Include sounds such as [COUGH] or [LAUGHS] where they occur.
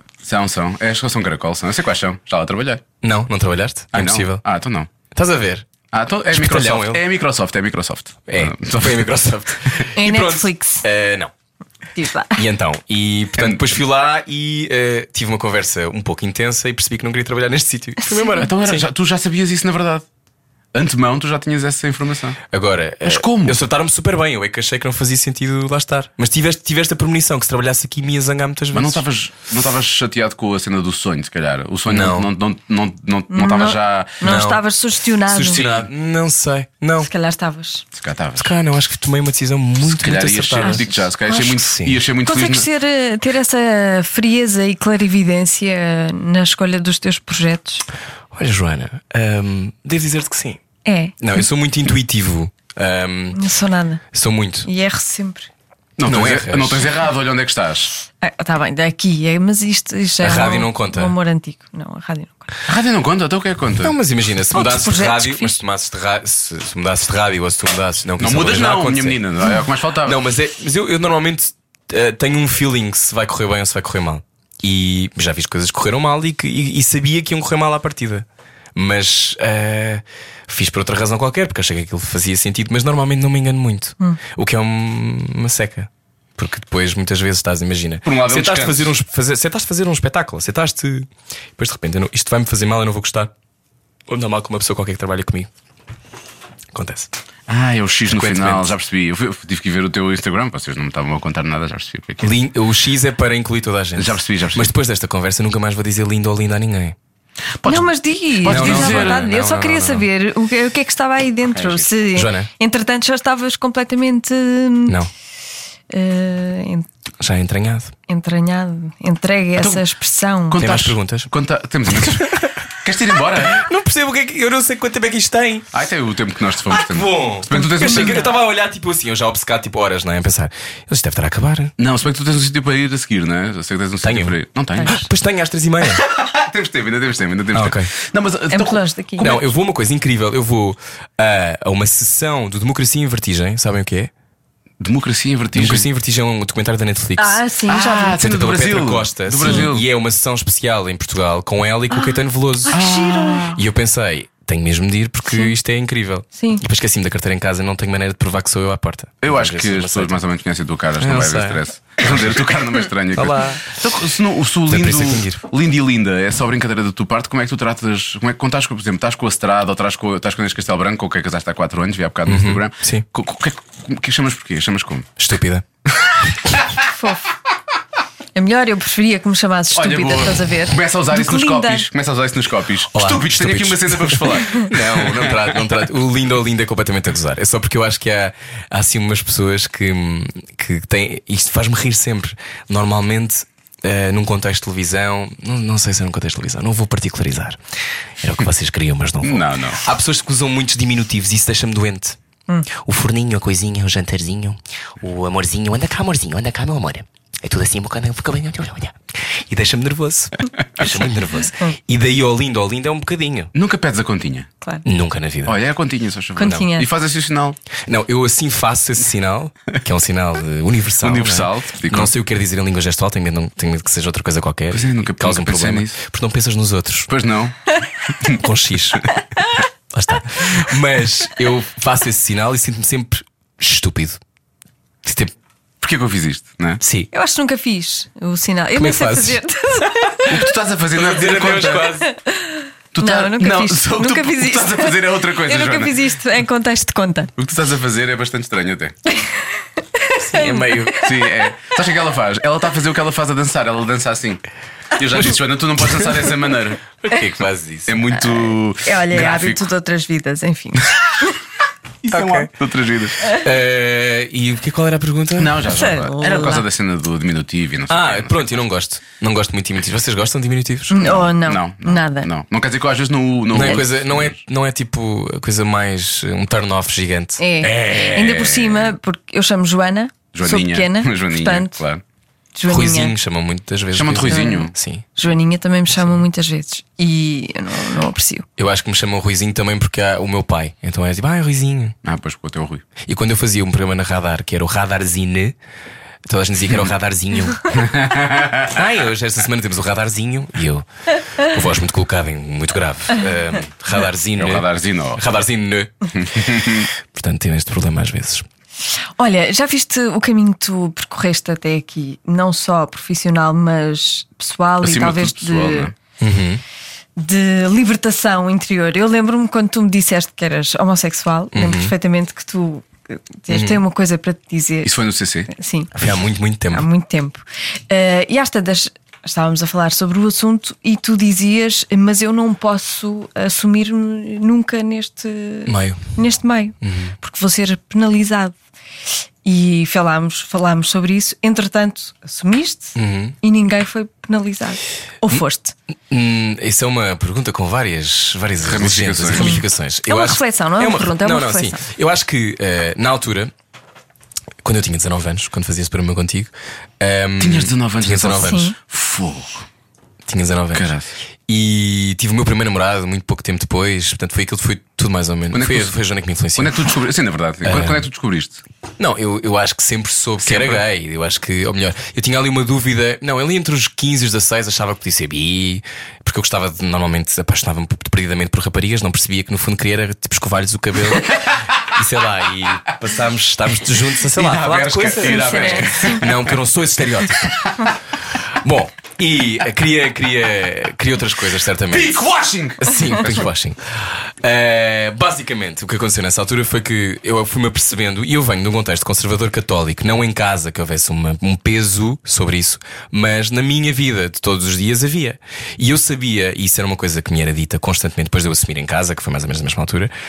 são. É, Acho que são caracol, são. Eu sei quais são. Já lá trabalhei. Não, não trabalhaste? Ah, é não? impossível. Ah, então não. Estás a ver? Ah, então é Espertalhão Microsoft. ele. É Microsoft, é Microsoft. É, Ah, só foi a [LAUGHS] Microsoft. É E pronto. Netflix. Eh, não. Diz lá. E então, e portanto, É- depois fui lá e eh, tive uma conversa um pouco intensa e percebi que não queria trabalhar neste [LAUGHS] sítio. E Fui-me embora. Então era- Sim. já- tu já sabias isso na verdade. Antemão, tu já tinhas essa informação. Agora, Mas eh, como? Eles trataram-me super bem. Eu é que achei que não fazia sentido lá estar. Mas tiveste, tiveste a premonição que se trabalhasse aqui me ia zangar muitas vezes. Mas não estavas não estavas chateado com a cena do sonho, se calhar. O sonho Não. não não não não não não estavas já. Não, Não. estavas sugestionado. Sugestionado. Ah, Não sei. Não. Se calhar estavas. Se calhar estavas. Se calhar não, acho que tomei uma decisão Se muito, muito calhar ias ser, acertada. digo já, se calhar ias ser Acho muito, que sim. ias ser muito feliz. Consegues na- ser, eh, ter essa frieza e clarividência na escolha dos teus projetos? Olha, Joana, hum, devo dizer-te que sim. É, Não, eu sou muito intuitivo. Hum, não sou nada. sou muito. E erro sempre. Não, Não tens, erras. não tens errado, olha onde é que estás. Está bem, daqui, é, mas isto, isto já A é rádio um- não conta. Um amor antigo. Não, a rádio não conta. A rádio não conta, então o que é que conta? Não, mas imagina, se Outros mudasses de projetos rádio, que mas fiz. se mudasses de ra- se, se mudasses de rádio ou se tu mudasses. Não, que não isso é mudas, talvez vá não, minha acontecer. menina. não É o que mais faltava. Não, mas, é, mas eu, eu normalmente eh, tenho um feeling se vai correr bem ou se vai correr mal. E já fiz coisas que correram mal e, que, e, e sabia que iam correr mal à partida. Mas eh, fiz por outra razão qualquer, porque achei que aquilo fazia sentido, mas normalmente não me engano muito. O que é um- uma seca. Porque depois muitas vezes estás, imagina, Por um lado é um sentaste a descanso. fazer um, fazer, sentaste a fazer um espetáculo, sentaste. Depois de repente, eu não- isto vai-me fazer mal, eu não vou gostar. Ou me dá mal com uma pessoa qualquer que trabalha comigo. Acontece. Ah, é o X no Frequentemente. final, já percebi. Eu, fui- eu tive que ver o teu Instagram, vocês não me estavam a contar nada, já percebi o que é que é. Lin- O X é para incluir toda a gente. Já percebi, já percebi. Mas depois desta conversa, nunca mais vou dizer lindo ou linda a ninguém. Podes- não, mas diz, podes diz dizer. à vontade. Não, Eu só não, queria não, saber O, que, o que é que estava aí dentro. Ok, se, Joana? entretanto, já estavas completamente. hum, Não. eh, en- Já é entranhado. entranhado, entregue Então, a essa expressão. Quando Tem mais estás- perguntas? quando tá- Temos [LAUGHS] imensas. Queres ir embora? Não percebo o que é que. Eu não sei quanto tempo é que isto tem. Ai, tem o tempo que nós te fomos Ah, que tendo. bom! Se bem que tu tens eu um sei que- eu sítio- estava a olhar tipo assim, eu já obcecado tipo horas, não é? A pensar, eles deve estar a acabar. Não, se bem que tu tens um sítio para ir a seguir, não é? Eu sei que tens um sítio Tenho. para ir. Não tens. Pois tenho às três [LAUGHS] e meia. temos tempo, ainda temos tempo, ainda temos Ah, tempo. ok. Não, mas, então, muito longe daqui. como é- Não, eu vou a uma coisa incrível. Eu vou ah, a uma sessão do Democracia em Vertigem. Sabem o que é? Democracia em vertigem. Democracia em Vertigem é um documentário da Netflix. Ah, sim, Ah, já vi. sim. Feita do pela Brasil. Petra Costa. Do sim. Brasil. E é uma sessão especial em Portugal com ela Ah. e com o Caetano Veloso. Ah, E eu pensei, tenho mesmo de ir porque isto é incrível. Sim. E depois esqueci-me da carteira em casa, não tenho maneira de provar que sou eu à porta. Eu Mas acho esse que as uma pessoas seita. mais ou menos conhecem a tua cara, não Eu vai sei. haver stress. Não dizer, a tua cara não é [LAUGHS] estranha. coisa. Olá. Então, se, não, se o por lindo, isso é que tenho de ir. lindo e linda é só brincadeira da tua parte, como é que tu tratas? Como é que contas, com- por exemplo, estás com a Estrada ou estás com, estás com a Inês Castelo Branco, com quem é casaste há 4 anos, vi há bocado no Instagram? Uhum, sim. Co- co- O que, é que- o que chamas porquê? Chamas como? [LAUGHS] Estúpida. Fofo. É melhor, eu preferia que me chamasse estúpida, boa. estás a ver? Começa a usar Do isso que nos linda. copies. Começa a usar isso nos copies. Olá, estúpidos, tenho aqui uma estúpidos. cena para vos falar. [LAUGHS] Não, não trato, não trato. O lindo ou lindo é completamente a gozar. É só porque eu acho que há, há assim umas pessoas que, hum, que têm. Isto faz-me rir sempre. Normalmente. eh, num contexto de televisão, não, não sei se é num contexto de televisão, não vou particularizar. Era o que vocês queriam, mas não vou. Não, não. Há pessoas que usam muitos diminutivos e isso deixa-me doente. Hum. O forninho, a coisinha, o jantarzinho, o amorzinho, anda cá, amorzinho, anda cá, meu amor. É tudo assim, um bocadinho, um bocadinho, olha, olha. E [LAUGHS] deixa-me nervoso. deixa-me muito nervoso. Hum. E daí ao lindo, ao lindo é um bocadinho. Nunca pedes a continha. Claro. Nunca na vida. Olha, é a continha, só chamar. Continha. E faz assim o sinal. Não, eu assim faço esse sinal, que é um [LAUGHS] sinal eh, universal. Universal, não, é? digo. não sei o que quer dizer em língua gestual, tenho medo, não- tenho medo que seja outra coisa qualquer. Pois é, nunca- causa um nunca pensei problema. nisso. Porque não pensas nos outros, Pois não. [LAUGHS] com X. Lá está. Mas eu faço esse sinal e sinto-me sempre estúpido. Tipo, Porquê que eu fiz isto? Não é? sim. Eu acho que nunca fiz o sinal. Eu Como nem é que sei fazes? fazer. O que tu estás a fazer não é dizer a conta. [LAUGHS] Tu Não, tá- eu nunca [LAUGHS] fiz. só o que Nunca tu, fiz o que tu isto. estás a fazer é outra coisa, eu nunca Joana. fiz isto em contexto de conta. O que tu estás a fazer é bastante estranho até. É meio. Sim, é. Sabes o que é que ela faz? Ela está a fazer o que ela faz a dançar, ela dança assim. Eu já disse, Joana, tu não podes dançar dessa maneira. Por que é que fazes isso? É muito. É, Olha, é gráfico. hábito de outras vidas, enfim. Isso é um hábito de outras vidas. Eh, e o que qual era a pergunta? Não, já, já. Sei Era por causa lá. da cena do diminutivo e não sei o Ah, quê. pronto, eu não gosto. Não gosto muito de diminutivos. Vocês gostam de diminutivos? Ou não, Não, não, nada. Não. não quer dizer que eu às vezes não. Não, Não é, coisa, não, é, não é tipo a coisa mais. eh, um turn-off gigante. É. Ainda por cima, porque eu chamo Joana, sou Joaninha. pequena, [LAUGHS] Joaninha, portanto, claro. Joaninha. Ruizinho chama muitas vezes. Chamam-te Ruizinho? Sim. Joaninha também me chama muitas vezes e eu não, não aprecio. Eu acho que me chamam Ruizinho também porque há o meu pai. Então é tipo, ah, é Ruizinho. Ah, pois com o teu Rui. E quando eu fazia um programa na Radar, que era o Radarzine, toda a gente dizia que era o [LAUGHS] Radarzinho. Ai, hoje, esta semana temos o Radarzinho e eu. Com voz muito colocada, em- muito grave. Ahm, radarzinho. É o Radarzinho, ó. Radarzinho. Portanto, tenho este problema às vezes. Olha, já viste o caminho que tu percorreste até aqui, não só profissional, mas pessoal Acima de e talvez tudo pessoal, de, não é? de libertação interior. Eu lembro-me quando tu me disseste que eras homossexual, lembro perfeitamente que tu eh, tens tem uma coisa para te dizer. Isso foi no CC? Sim. Foi há muito, muito tempo. há muito tempo. Eh, e às tantas estávamos a falar sobre o assunto e tu dizias, mas eu não posso assumir-me nunca neste Meio. Uhum. neste meio, porque vou ser penalizado. E falámos, falámos sobre isso. Entretanto, assumiste Uhum. e ninguém foi penalizado. Ou foste. Hum, isso é uma pergunta com várias, várias Ramificações. ramificações. e ramificações. É uma reflexão, não é uma pergunta, é uma não, não, reflexão. sim. Eu acho que eh, na altura, quando eu tinha 19 anos, quando fazia esse programa contigo, ehm, Tinhas 19 anos. Tinha 19 anos. Sim. Fogo. Tinha 19 anos. Caraca. E tive o meu primeiro namorado muito pouco tempo depois, portanto foi aquilo, foi tudo mais ou menos. Quando é que Foi, tu- foi a Joana que me influenciou. Quando é que tu descobriste? Sim, na verdade. Quando, quando é que tu descobriste? Não, eu, eu acho que sempre soube que Sempre? era gay. Eu acho que, ou melhor, eu tinha ali uma dúvida. Não, ali entre os 15 e os 16 achava que podia ser bi, porque eu gostava de, normalmente, apaixonava-me perdidamente por raparigas, não percebia que no fundo queria era tipo escovar-lhes o cabelo. [LAUGHS] E sei lá, e passámos, estávamos juntos a sei lá, Ir à falar de Bershka, coisas. assim. ir à Sim, sim. Não, porque eu não sou esse [LAUGHS] estereótipo. Bom, e eh, queria, queria, queria outras coisas, certamente. washing! [LAUGHS] Sim, pinkwashing. Eh, basicamente, o que aconteceu nessa altura foi que eu fui-me apercebendo, e eu venho de um contexto conservador católico, não em casa que houvesse uma- um peso sobre isso, mas na minha vida de todos os dias havia. E eu sabia, e isso era uma coisa que me era dita constantemente depois de eu assumir em casa, que foi mais ou menos na mesma altura,